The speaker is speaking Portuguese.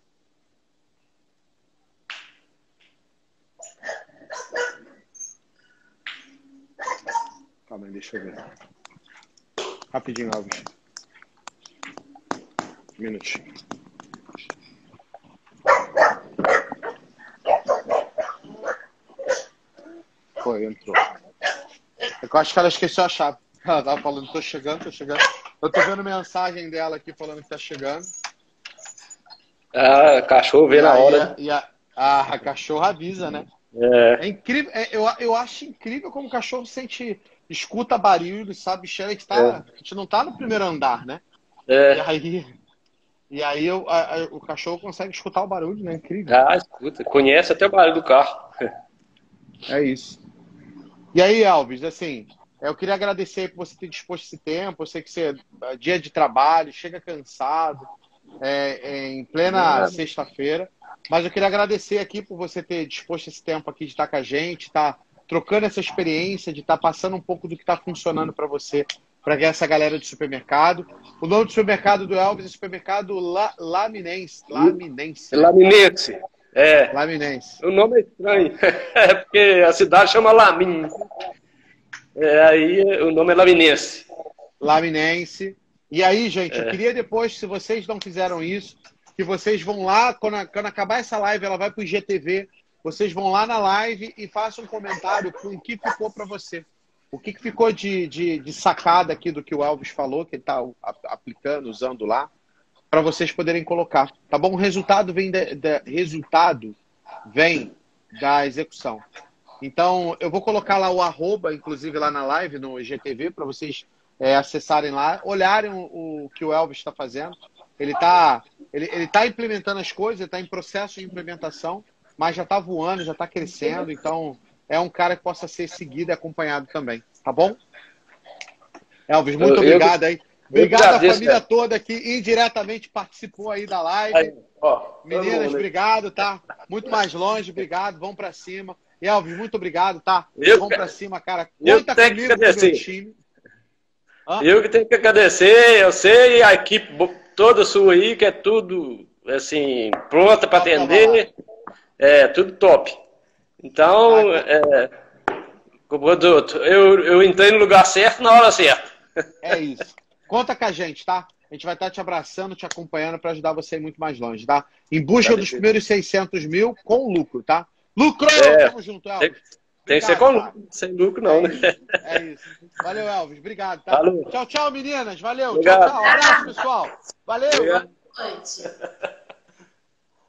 Calma aí, deixa eu ver. Rapidinho, Alves. Um minutinho. Foi, entrou. É eu acho que ela esqueceu a chave. Ela tava falando, tô chegando, tô chegando. Eu tô vendo mensagem dela aqui falando que tá chegando. Ah, cachorro vê E na aí, hora. E a, a, a cachorra avisa, né? É, É incrível, é, eu, eu acho incrível como o cachorro sente, escuta barulho, sabe, cheira que tá, É. a gente não tá no primeiro andar, né? E é. aí, e aí eu- a- a- o cachorro consegue escutar o barulho, né? Incrível. Ah, escuta, conhece até o barulho do carro. É isso. E aí, Alves, assim, eu queria agradecer por você ter disposto esse tempo. Eu sei que você é dia de trabalho, chega cansado, é, é, em plena sexta-feira. Mas eu queria agradecer aqui por você ter disposto esse tempo aqui de estar com a gente, estar trocando essa experiência, de estar passando um pouco do que está funcionando para você, para essa galera de supermercado. O nome do supermercado do Elvis é supermercado La, Laminense. Laminense. Laminense. É, Laminense. o nome é estranho. É porque a cidade chama Lamin. É, aí o nome é Laminense. Laminense. E aí, gente, eu É. queria depois, se vocês não fizeram isso, que vocês vão lá, quando, quando acabar essa live, ela vai para o IGTV, vocês vão lá na live e façam um comentário com o que ficou para você. O que, que ficou de, de, de sacada aqui do que o Elvis falou, que ele está aplicando, usando lá, para vocês poderem colocar. Tá bom? O resultado vem, de, de- resultado vem da execução. Então, eu vou colocar lá o arroba, inclusive lá na live, no IGTV, para vocês é, acessarem lá, olharem o, o que o Elvis está fazendo. Ele está ele, ele tá implementando as coisas, está em processo de implementação, mas já está voando, já está crescendo. Então, é um cara que possa ser seguido e acompanhado também. Tá bom? Elvis, muito Eu- eu- obrigado aí. Obrigado à família cara. toda que indiretamente participou aí da live. Aí, ó, Meninas, né? obrigado, tá? Muito mais longe, obrigado. Vamos pra cima. Elvis, muito obrigado, tá? Eu- Vamos pra cima, cara. eu Conta que comigo pro meu time. Hã? Eu que tenho que agradecer, eu sei, a equipe toda sua aí, que é tudo, assim, pronta para Top, atender, é tudo top. Então, Vai, é, o produto, eu, eu entrei no lugar certo na hora certa. É isso. Conta com a gente, tá? A gente vai estar te abraçando, te acompanhando para ajudar você a ir muito mais longe, tá? Em busca dos primeiros 600 mil com lucro, tá? Lucro! É. Tamo junto, Elvis. Tem que ser com lucro, sem lucro não, né? É isso. Valeu, Elvis. Obrigado, tá? Falou. Tchau, tchau, meninas. Valeu. Obrigado. Tchau, tchau. Abraço, pessoal. Valeu. Obrigado. Noite.